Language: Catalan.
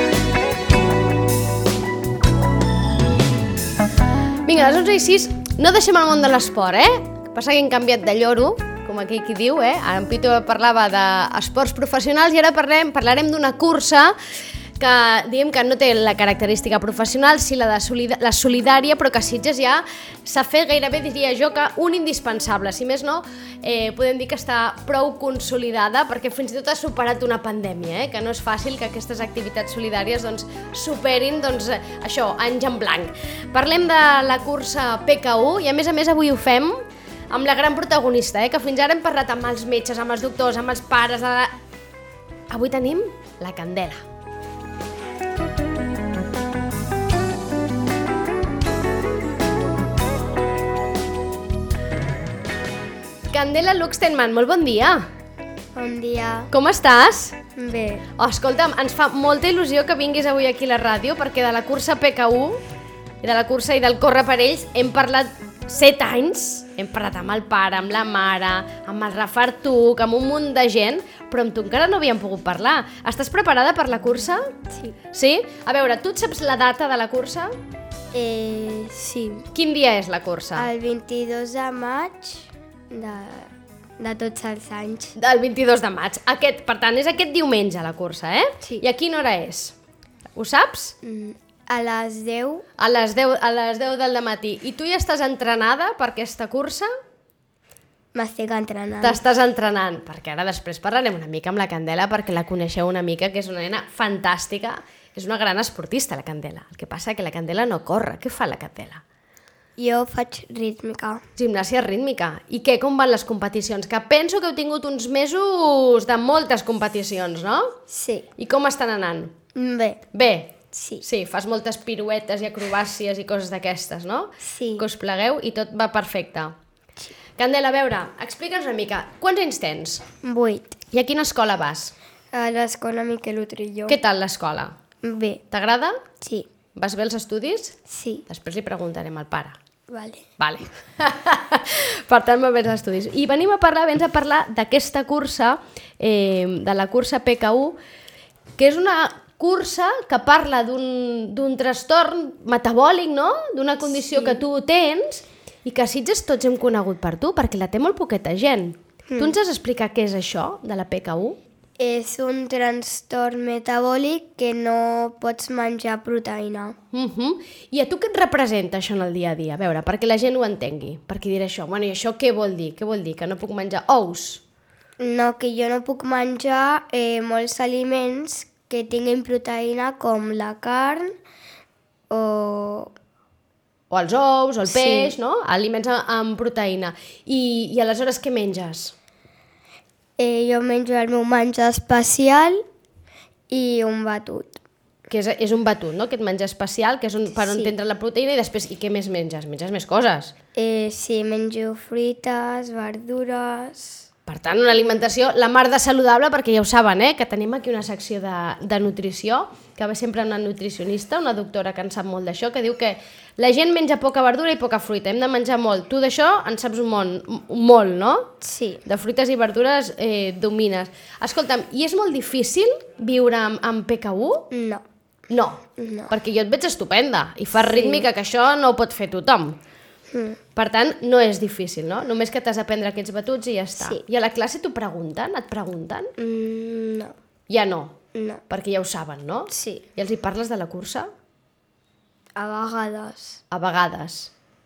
Vinga, a les 11 i 6 no deixem el món de l'esport, eh? Passa que hem canviat de lloro, com aquell qui diu, eh? Ara en Pito parlava d'esports professionals i ara parlem, parlarem d'una cursa que diem que no té la característica professional, sí la, de solida la solidària, però que a Sitges ja s'ha fet gairebé, diria jo, que un indispensable. Si més no, eh, podem dir que està prou consolidada perquè fins i tot ha superat una pandèmia, eh? que no és fàcil que aquestes activitats solidàries doncs, superin doncs, eh, això, anys en blanc. Parlem de la cursa PK1 i a més a més avui ho fem amb la gran protagonista, eh? que fins ara hem parlat amb els metges, amb els doctors, amb els pares... De la... Avui tenim la Candela. Candela Luxtenman, molt bon dia. Bon dia. Com estàs? Bé, Oh, escolta'm, ens fa molta il·lusió que vinguis avui aquí a la ràdio perquè de la cursa PK1 i de la cursa i del córrer per ells hem parlat set anys. Hem parlat amb el pare, amb la mare, amb el Rafa Artuc, amb un munt de gent, però amb tu encara no havíem pogut parlar. Estàs preparada per la cursa? sí. Sí? A veure, tu et saps la data de la cursa? Eh, sí. Quin dia és la cursa? El 22 de maig de, de tots els anys. Del 22 de maig. Aquest, per tant, és aquest diumenge la cursa, eh? Sí. I a quina hora és? Ho saps? Mm, A les 10, A les 10, a les 10 del matí. I tu ja estàs entrenada per aquesta cursa? m'estic entrenant. T'estàs entrenant, perquè ara després parlarem una mica amb la Candela perquè la coneixeu una mica, que és una nena fantàstica, és una gran esportista, la Candela. El que passa que la Candela no corre. Què fa la Candela? Jo faig rítmica. Gimnàsia rítmica. I què, com van les competicions? Que penso que heu tingut uns mesos de moltes competicions, no? Sí. I com estan anant? Bé, Bé, sí. sí, fas moltes piruetes i acrobàcies i coses d'aquestes, no? Sí. Que us plegueu i tot va perfecte. Candela, a veure, explica'ns una mica, quants anys tens? 8. I a quina escola vas? A l'escola Miquel Utrillo. Què tal l'escola? Bé, T'agrada? sí. Vas bé els estudis? Sí, Després li preguntarem al pare. vale. Vale. per tant, molt bé els estudis. I venim a parlar, vens a parlar d'aquesta cursa, eh, de la cursa PK1, que és una cursa que parla d'un d'un trastorn metabòlic, no? D'una condició sí. que tu tens i que a Sitges tots hem conegut per tu, perquè la té molt poqueta gent. Mm. Tu ens has explicat què és això de la PK1? És un trastorn metabòlic que no pots menjar proteïna. Uh -huh. I a tu què et representa això en el dia a dia? A veure, perquè la gent ho entengui, perquè diré això, bueno, i això què vol dir? Què vol dir? Que no puc menjar ous? No, que jo no puc menjar eh, molts aliments que tinguin proteïna com la carn o... o els ous, o el Sí. peix, no? Aliments a- amb proteïna. I, I aleshores què menges? Eh, jo menjo el meu menjar especial i un batut. Que és, és un batut, no? Aquest menjar especial, que és un, per on Sí. t'entra la proteïna i després... I què més menges? Menges més coses. Eh, sí, menjo fruites, verdures... Per tant, una alimentació la mar de saludable, perquè ja ho saben, eh? Que tenim aquí una secció de, de nutrició, que va sempre una nutricionista, una doctora que en sap molt d'això, que diu que la gent menja poca verdura i poca fruita, hem de menjar molt. Tu d'això en saps un món, molt, no? Sí, de fruites i verdures eh, domines. Escolta'm, i és molt difícil viure amb, amb PK1? no. No, No. perquè jo et veig estupenda i fas sí. rítmica, que això no ho pot fer tothom. Mm. Per tant, no és difícil, no? Només que t'has d'aprendre aquests batuts i ja està. Sí. I a la classe t'ho pregunten? Et pregunten? Mm, no, Ja no, no. perquè ja ho saben, no? Sí, I els hi parles de la cursa? a vegades. A vegades.